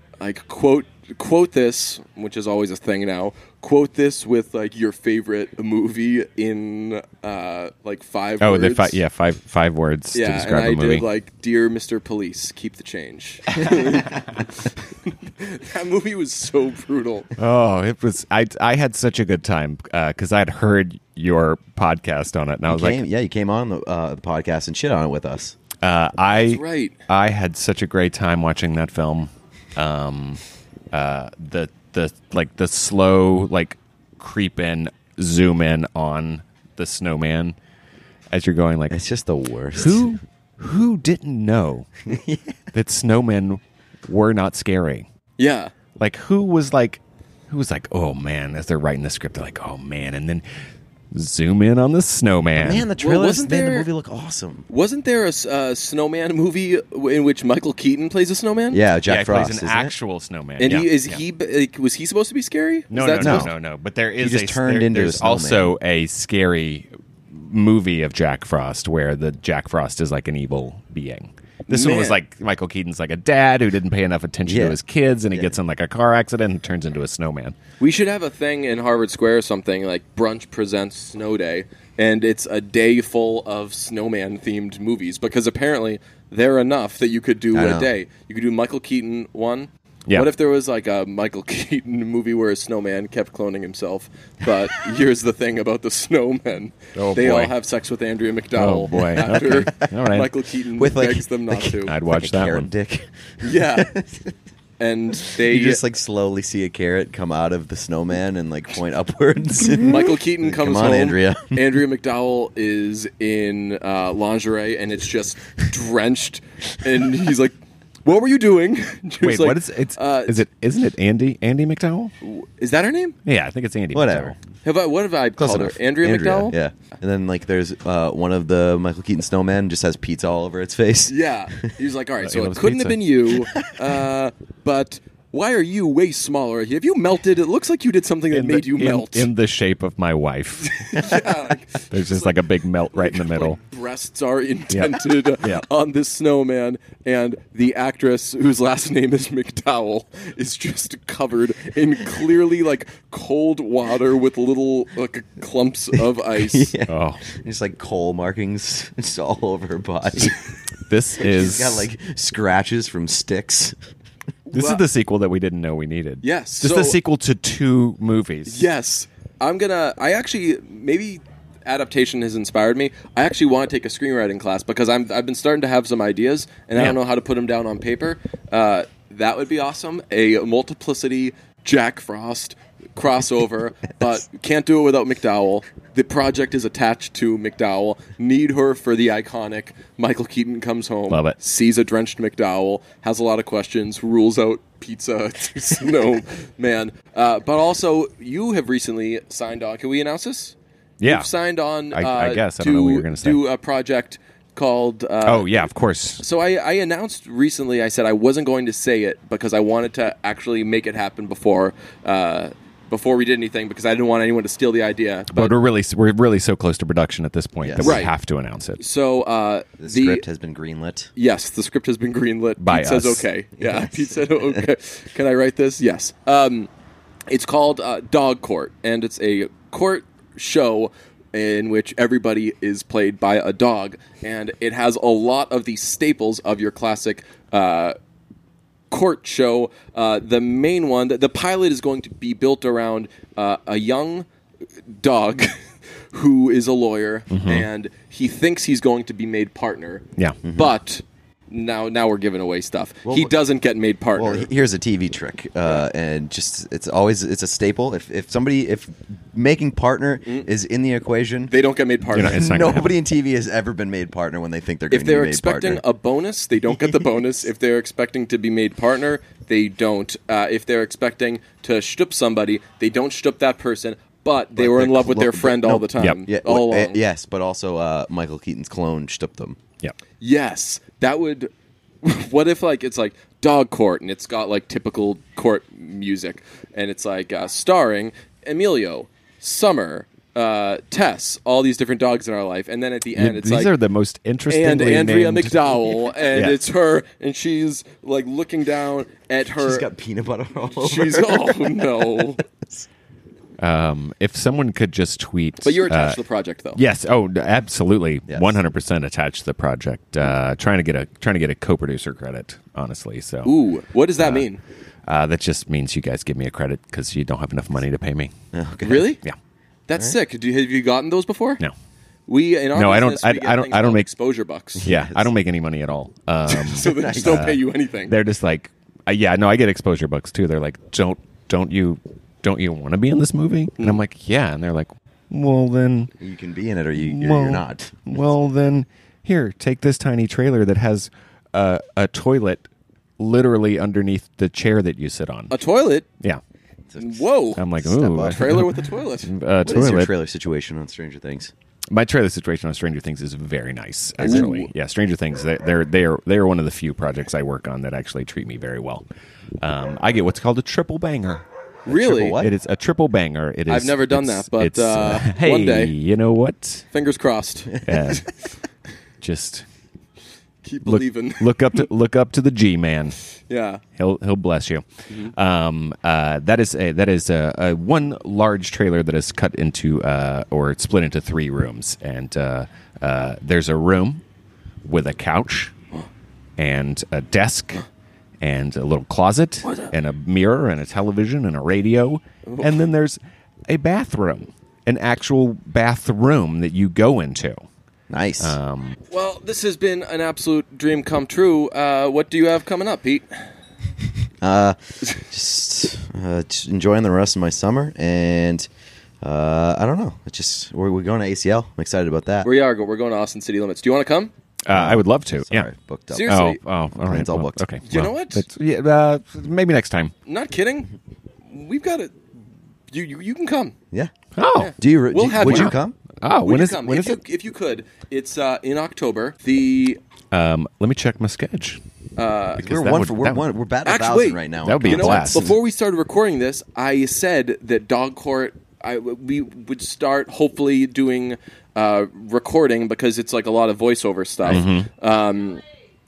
like quote quote this, which is always a thing now. Quote this with like your favorite movie in uh like five Oh, words. they fi- yeah, five five words to Yeah, and describe I a movie. did like Dear Mr. Police, keep the change. that movie was so brutal. oh, it was I I had such a good time because I had heard your podcast on it, and I was came, like, yeah, you came on the, uh, the podcast and shit on it with us. uh, I right. I had such a great time watching that film. Um, uh, the the like the slow like creep in zoom in on the snowman as you're going like It's just the worst. Who who didn't know that snowmen were not scary? Yeah. Like who was like who was like, oh man, as they're writing the script, they're like, oh man, and then zoom in on the snowman. Man, the Well, trailer wasn't made there- the movie look awesome. Wasn't there a s- uh, snowman movie in which Michael Keaton plays a snowman? Yeah, yeah, Jack he Frost. plays an isn't it? actual snowman. And yeah, he, is yeah. he like, was he supposed to be scary? No, no, Is that no, supposed- no, no. But there is just a, turned there- into a there's snowman. also a scary movie of Jack Frost where the Jack Frost is like an evil being. This one was Man. like Michael Keaton's like a dad who didn't pay enough attention to Yeah. his kids, and he Yeah. gets in like a car accident and turns into a snowman. We should have a thing in Harvard Square or something like brunch presents snow day, and it's a day full of snowman themed movies because apparently they're enough that you could do I a know. day. You could do Michael Keaton one. Yeah. What if there was like a Michael Keaton movie where a snowman kept cloning himself? But here's the thing about the snowmen: Oh, they boy. all have sex with Andrea McDowell. Oh, boy. After Okay. All right. Michael Keaton With, like- begs them not like- to. I'd watch Like a that carrot one. Dick. Yeah. and they You just like slowly see a carrot come out of the snowman and like point upwards. and- Michael Keaton comes Come on, home. Andrea. Andrea McDowell is in uh, lingerie and it's just drenched, and he's like, "What were you doing?" And she was Wait, like, what is it's uh, is it isn't it Andy Andy McDowell? Is that her name? Yeah, I think it's Andy. Whatever. McDowell. Have I? What have I Close called enough. her? Andrea, McDowell. Yeah. And then like there's uh, one of the Michael Keaton snowman just has pizza all over its face. Yeah. He was like, all right, he so it loves couldn't have pizza. been you, uh, but why are you way smaller? Have you melted? It looks like you did something that In made the- you in- melt. in the shape of my wife. yeah, like, There's just like a big melt right in the middle. like, breasts are indented Yeah. on this snowman, and the actress whose last name is McDowell is just covered in clearly like cold water with little like clumps of ice. Yeah. Oh, Just like coal markings just all over her body. this is She's got like scratches from sticks. this is Well- the sequel that we didn't know we needed. Yes, just so- the sequel to two movies. Yes. I'm gonna. I actually maybe adaptation has inspired me. I actually want to take a screenwriting class because I'm I've been starting to have some ideas and I don't Yeah. know how to put them down on paper. Uh, that would be awesome. A multiplicity Jack Frost crossover, but can't do it without McDowell. The project is attached to McDowell. Need her for the iconic. Michael Keaton comes home, Love it. sees a drenched McDowell, has a lot of questions, rules out pizza to snow man. Uh, but also, you have recently signed on. Can we announce this? yeah. You've signed on. I- uh, I guess. I to don't know what you were gonna say. do a project called. Uh, Oh yeah, of course. So I, I announced recently. I said I wasn't going to say it because I wanted to actually make it happen before. Uh, before we did anything, because I didn't want anyone to steal the idea. But But, we're really we're really so close to production at this point Yes. that we Right. have to announce it. so uh, The script has been greenlit. Yes, the script has been greenlit. By Pete says us. okay. Yeah, Pete said okay. Can I write this? Yes. Um, it's called uh, Dog Court, and it's a court show in which everybody is played by a dog, and it has a lot of the staples of your classic. Uh, court show. Uh, the main one, the, the pilot is going to be built around uh, a young dog who is a lawyer and he thinks he's going to be made partner. Mm-hmm. Yeah. Mm-hmm. But now now we're giving away stuff. he doesn't get made partner. Well, he- here's a TV trick, uh, and just it's always it's a staple. If if somebody if making partner is in the equation, Mm. they don't get made partner. You know, it's not gonna happen. nobody in TV has ever been made partner when they think they're going if to be they're made expecting partner. a bonus, they don't get the bonus. If they're expecting to be made partner, they don't. Uh, if they're expecting to shtup somebody, they don't shtup that person. But they But were in they're love with clo- their but- friend all the Yep. time. yeah, all well, uh, along. yes, but also uh, Michael Keaton's clone stooped them. Yeah. Yes, that would. What if like it's like dog court and it's got like typical court music and it's like uh, starring Emilio, Summer, uh, Tess, all these different dogs in our life, and then at the end it's These like are the most interesting. and Andrea named, McDowell and Yeah. it's her and she's like looking down at her. She's got peanut butter all over. she's- oh no! Um, if someone could just tweet, But you're attached uh, to the project though. Yes. Oh, d- absolutely. Yes. One hundred percent attached to the project. Uh, trying to get a trying to get a co-producer credit. Honestly, so Ooh, what does that mean? Uh, that just means you guys give me a credit because you don't have enough money to pay me. Okay. Really? Yeah. That's sick. Do you, have you gotten those before? No. We in our No, I don't- business, I- we get I don't- things I don't called make- exposure bucks. Yeah. I don't make any money at all. Um, so they just don't pay you anything. they're just like, uh, yeah. No, I get exposure books too. They're like, don't don't you don't you want to be in this movie? And I'm like, yeah. And they're like, well then, You can be in it, or you, you're, well, you're not. well then, here, take this tiny trailer that has uh, a toilet literally underneath the chair that you sit Uh, on. a toilet. yeah. Whoa! I'm like, ooh, up. trailer with a toilet. uh, What is your toilet. trailer situation on Stranger Things? My trailer situation on Stranger Things is very nice, actually. Ooh. Yeah, Stranger Things they- they're they're they're one of the few projects I work on that actually treat me very well. Um, I get what's called a triple banger. Really? triple what? It is a triple banger. It is. I've never done it's- that, but, it's, uh, uh, hey, one day. you know what? Fingers crossed. Uh, just Keep look believing. look up to look up to the G man. Yeah. He'll he'll bless you. Um, uh, that is a that is a, a one large trailer that is cut into uh, or it's split into three rooms, and uh, uh, there's a room with a couch and a desk and a little closet and a mirror and a television and a radio, and then there's a bathroom, an actual bathroom that you go into. Uh, Nice. Uh, Well, this has been an absolute dream come true. Uh, what do you have coming up, Pete? Uh, just, uh, just enjoying the rest of my summer, and uh, I don't know. It's just we're, we're going to ACL. I'm excited about that. We are. go- We're going to Austin city limits. Do you want to come? Uh, I would love to. Sorry, yeah. booked up. Seriously? Oh, oh, all right. It's all well, booked. Okay. You know well, what? that's- yeah, uh, maybe next time. Not kidding. We've got it. You you, you can come. Yeah. Oh, Do you? re- We'll do, have would you. you come? oh, Will when you is come? when if is you, it? If you could, it's uh, in October. The Um, let me check my sketch. uh, Because we're that one would- for we're that would- one. We're batting Actually, thousand wait. right now. That would be you a know, blast. Before we started recording this, I said that Dog Court, I, we would start hopefully doing uh, recording because it's like a lot of voiceover stuff Mm-hmm. um,